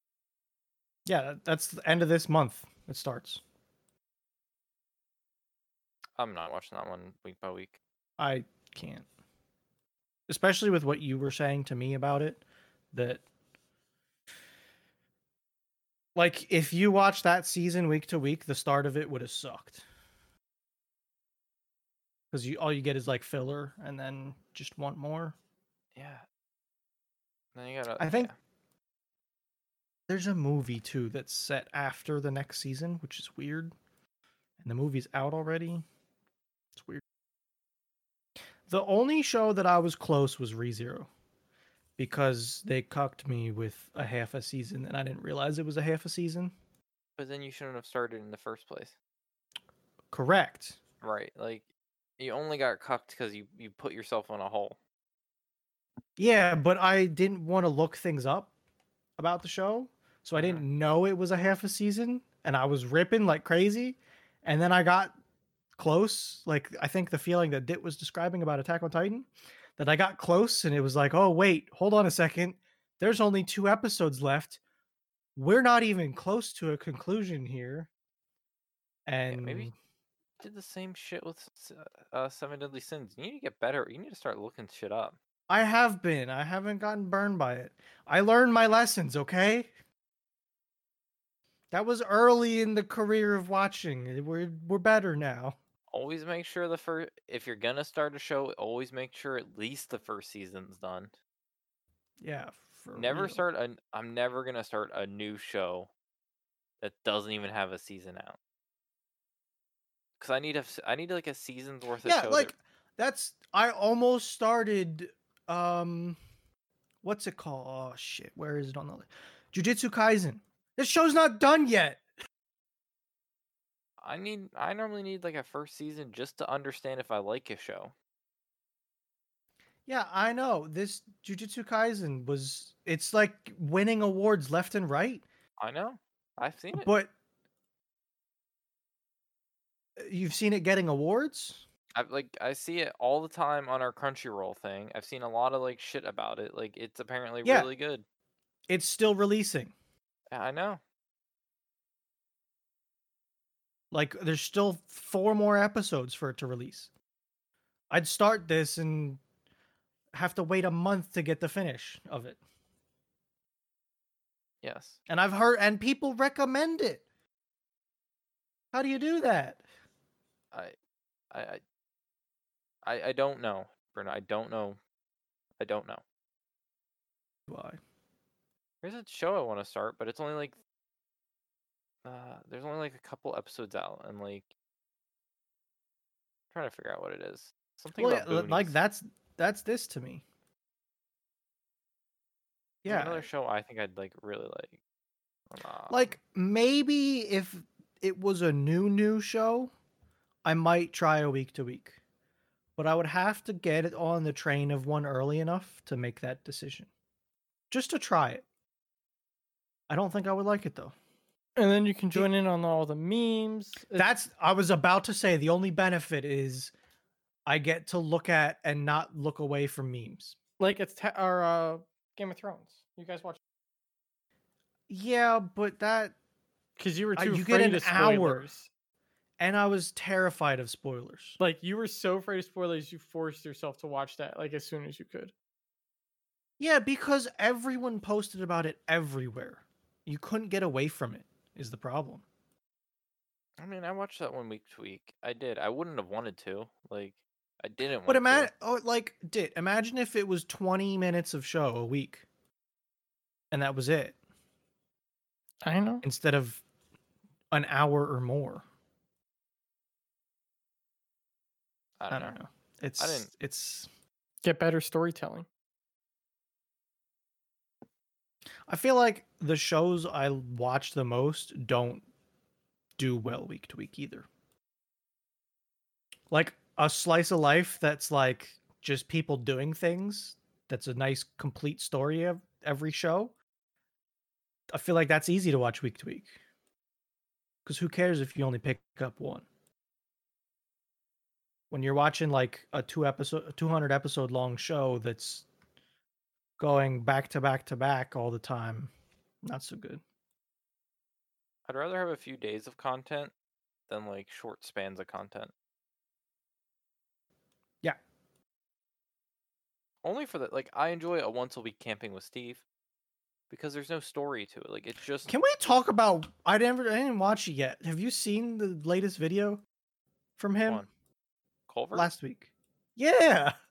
Yeah, that- that's the end of this month. It starts. I'm not watching that one week by week. I can't. Especially with what you were saying to me about it, that like if you watch that season week to week, the start of it would have sucked. Because you all you get is like filler and then just want more. Yeah. Then you gotta. I think- yeah. There's a movie too that's set after the next season, which is weird. And the movie's out already. It's weird. The only show that I was close was ReZero. Because they cucked me with a half a season and I didn't realize it was a half a season. But then you shouldn't have started in the first place. Correct. Right. Like you only got cucked because you you put yourself on a hole. Yeah, but I didn't want to look things up about the show. So I didn't mm-hmm. know it was a half a season and I was ripping like crazy. And then I got close. Like I think the feeling that Dit was describing about Attack on Titan, that I got close and it was like, oh wait, hold on a second. There's only two episodes left. We're not even close to a conclusion here. And maybe- Did the same shit with uh, Seven Deadly Sins. You need to get better. You need to start looking shit up. I have been. I haven't gotten burned by it. I learned my lessons, okay? That was early in the career of watching. We're we're better now. Always make sure the first. If you're gonna start a show, always make sure at least the first season's done. Yeah. For never real. start a. I'm never gonna start a new show that doesn't even have a season out. Cause I need a. I need like a season's worth of Yeah, like that's I almost started um what's it called? Oh shit, where is it on the list? Jujutsu Kaisen. This show's not done yet. I need. I normally need like a first season just to understand if I like a show. Yeah, I know. This Jujutsu Kaisen was it's like winning awards left and right. I know. I've seen it. But uh, you've seen it getting awards? I've like I see it all the time on our Crunchyroll thing. I've seen a lot of like shit about it. Like it's apparently Yeah. really good. It's still releasing. Yeah, I know. Like there's still four more episodes for it to release. I'd start this and have to wait a month to get the finish of it. Yes. And I've heard and people recommend it. How do you do that? I I I I, I don't know, Bruno. I don't know. I don't know. Why? There's a show I want to start, but it's only like uh there's only like a couple episodes out and like trying to figure out what it is. Something Well, yeah, like that's that's this to me. There's Yeah. Another show I think I'd like really like. Um, Like maybe if it was a new new show, I might try a week to week. But I would have to get it on the train of one early enough to make that decision. Just to try it. I don't think I would like it though. And then you can join in on all the memes. It's- That's I was about to say the only benefit is I get to look at and not look away from memes. like it's ta- or uh, Game of Thrones. You guys watch Yeah, but that because you were Uh, too you get afraid an of hour. spoilers. and I was terrified of spoilers. Like you were so afraid of spoilers, you forced yourself to watch that like as soon as you could. Yeah, because everyone posted about it everywhere. You couldn't get away from it, is the problem. I mean, I watched that one week to week. I did. I wouldn't have wanted to. Like, I didn't. But imagine, oh, like, did imagine if it was 20 minutes of show a week and that was it I know. instead of an hour or more. I I don't, don't know. know. It's, didn't- it's, Get better storytelling. I feel like the shows I watch the most don't do well week to week either. Like a slice of life that's like just people doing things. That's a nice complete story of every show. I feel like that's easy to watch week to week. Because who cares if you only pick up one? When you're watching like a two episode, 200 episode long show that's going back to back to back all the time, not so good. I'd rather have a few days of content than like short spans of content. Yeah. Only for that, like I enjoy a once a week camping with Steve because there's no story to it. Like it's just Can we talk about? I never, I didn't watch it yet. Have you seen the latest video from him one. culvert. last week? Yeah.